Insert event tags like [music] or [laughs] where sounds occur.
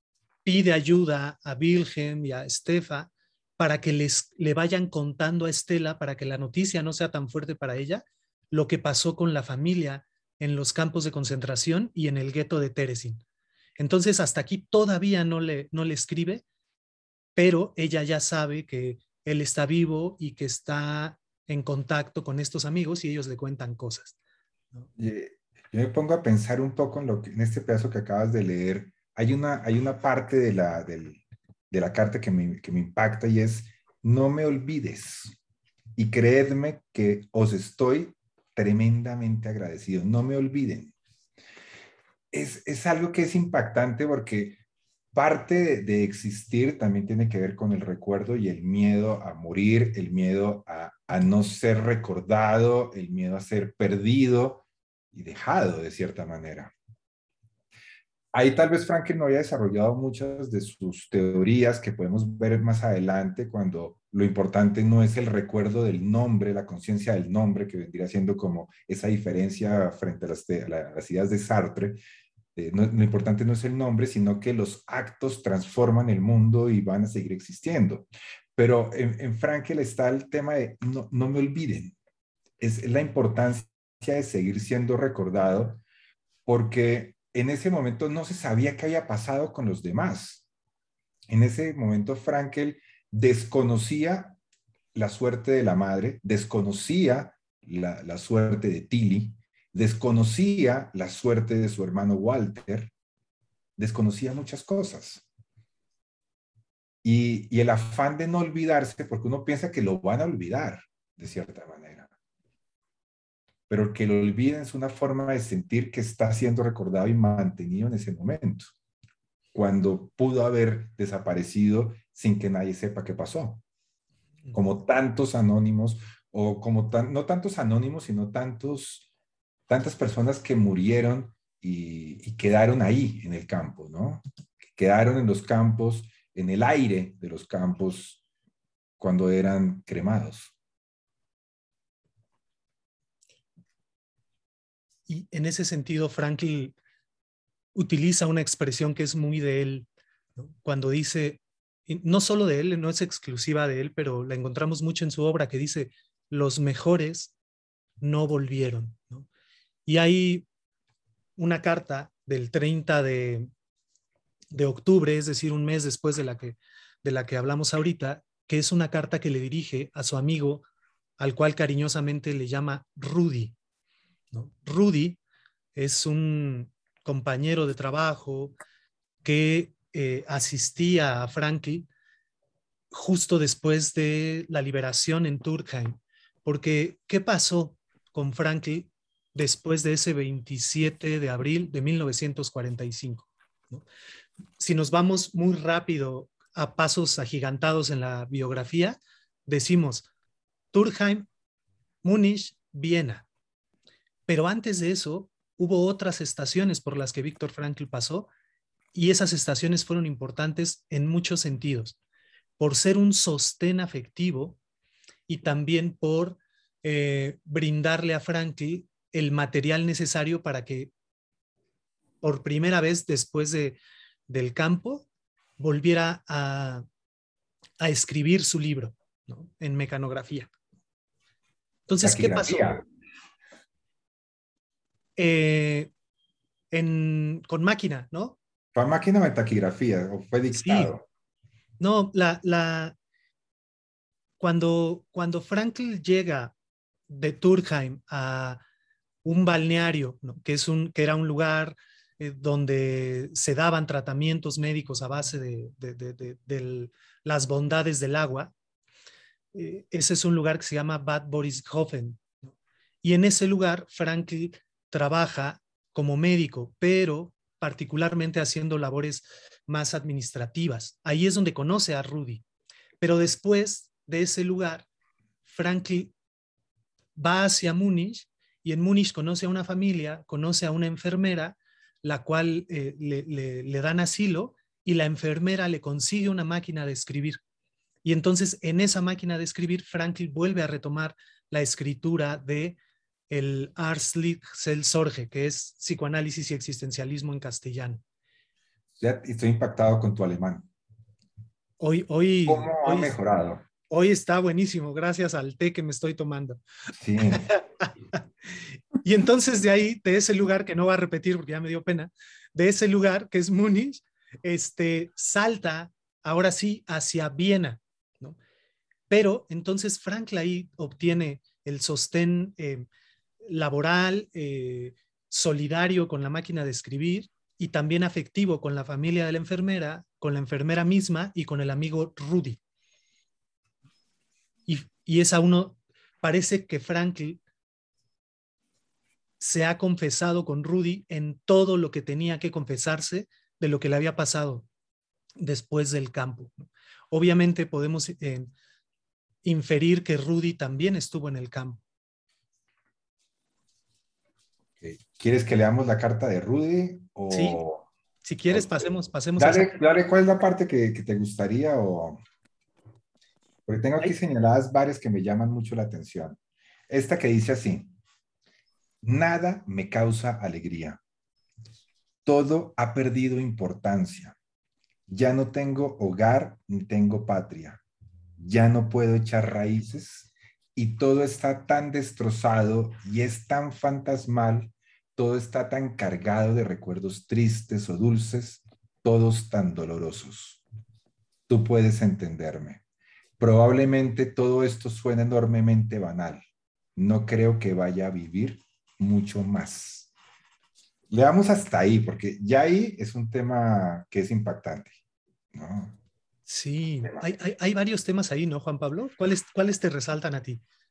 pide ayuda a Wilhelm y a Estefa para que les le vayan contando a Estela, para que la noticia no sea tan fuerte para ella, lo que pasó con la familia en los campos de concentración y en el gueto de Teresin. Entonces, hasta aquí todavía no le, no le escribe, pero ella ya sabe que él está vivo y que está en contacto con estos amigos y ellos le cuentan cosas. Yo me pongo a pensar un poco en, lo que, en este pedazo que acabas de leer. Hay una, hay una parte de la, de la carta que me, que me impacta y es, no me olvides y creedme que os estoy tremendamente agradecido. No me olviden. Es, es algo que es impactante porque parte de, existir también tiene que ver con el recuerdo y el miedo a morir, el miedo a, no ser recordado, el miedo a ser perdido y dejado de cierta manera. Ahí tal vez Franklin no haya desarrollado muchas de sus teorías que podemos ver más adelante cuando lo importante no es el recuerdo del nombre, la conciencia del nombre, que vendría siendo como esa diferencia frente a las, a ideas de Sartre, eh, lo importante no es el nombre, sino que los actos transforman el mundo y van a seguir existiendo. Pero en, en Frankel está el tema de no, no me olviden. Es la importancia de seguir siendo recordado porque en ese momento no se sabía qué había pasado con los demás. En ese momento Frankel desconocía la suerte de la madre, desconocía la, suerte de Tilly, desconocía la suerte de su hermano Walter, desconocía muchas cosas. Y, el afán de no olvidarse, porque uno piensa que lo van a olvidar, de cierta manera. Pero que lo olviden es una forma de sentir que está siendo recordado y mantenido en ese momento, cuando pudo haber desaparecido sin que nadie sepa qué pasó. Como tantos anónimos o como no tantos anónimos, sino tantos, tantas personas que murieron y, y, quedaron ahí en el campo, ¿no? Quedaron en los campos, en el aire de los campos cuando eran cremados. Y en ese sentido, Franklin utiliza una expresión que es muy de él, cuando dice, no solo de él, no es exclusiva de él, pero la encontramos mucho en su obra, que dice, los mejores no volvieron. Y hay una carta del 30 de, de, octubre, es decir, un mes después de la, que, de la que hablamos ahorita, que es una carta que le dirige a su amigo, al cual cariñosamente le llama Rudy. Rudy es un compañero de trabajo que eh, asistía a Franklin justo después de la liberación en Turkheim. Porque, ¿qué pasó con Franklin después de ese 27 de abril de 1945? Si nos vamos muy rápido a pasos agigantados en la biografía, decimos Turkheim, Múnich, Viena. Pero antes de eso, hubo otras estaciones por las que Víctor Frankl pasó y esas estaciones fueron importantes en muchos sentidos, por ser un sostén afectivo y también por eh, brindarle a Frankl el material necesario para que por primera vez después de, del campo volviera a, escribir su libro en mecanografía. Entonces, ¿qué pasó? Eh, con máquina, ¿no? ¿Fue máquina o taquigrafía? ¿O fue dictado? No, la, la, cuando, cuando Frankl llega de Turkheim a un balneario, que, es un, que era un lugar eh, donde se daban tratamientos médicos a base de, las bondades del agua, eh, ese es un lugar que se llama Bad Borishofen. Y en ese lugar, Frankl trabaja como médico, pero particularmente haciendo labores más administrativas. Ahí es donde conoce a Rudy. Pero después de ese lugar, Franklin va hacia Múnich y en Múnich conoce a una familia, conoce a una enfermera, la cual eh, le, dan asilo y la enfermera le consigue una máquina de escribir. Y entonces en esa máquina de escribir, Franklin vuelve a retomar la escritura de el Arslich Sorge, que es psicoanálisis y existencialismo en castellano. Ya estoy impactado con tu alemán. Hoy, hoy, ¿Cómo ha mejorado? Hoy está buenísimo, gracias al té que me estoy tomando. Sí. [laughs] y entonces de ahí, de ese lugar que no va a repetir porque ya me dio pena, de ese lugar que es Múnich, este, salta ahora sí hacia Viena, ¿no? Pero entonces Frankl ahí obtiene el sostén eh, laboral, eh, solidario con la máquina de escribir y también afectivo con la familia de la enfermera, con la enfermera misma y con el amigo Rudy. Y, y es a uno, parece que Franklin se ha confesado con Rudy en todo lo que tenía que confesarse de lo que le había pasado después del campo. Obviamente podemos eh, inferir que Rudy también estuvo en el campo ¿Quieres que leamos la carta de Rudy? O... Sí, si quieres, pasemos, pasemos. Dale, dale, ¿cuál es la parte que, te gustaría? O... Porque tengo aquí señaladas varias que me llaman mucho la atención. Esta que dice así, nada me causa alegría. Todo ha perdido importancia. Ya no tengo hogar ni tengo patria. Ya no puedo echar raíces y todo está tan destrozado y es tan fantasmal todo está tan cargado de recuerdos tristes o dulces, todos tan dolorosos. Tú puedes entenderme. Probablemente todo esto suena enormemente banal. No creo que vaya a vivir mucho más. Leamos hasta ahí, porque ya ahí es un tema que es impactante. Sí, hay, varios temas ahí, ¿no, Juan Pablo? ¿Cuáles, ¿Cuáles te resaltan a ti?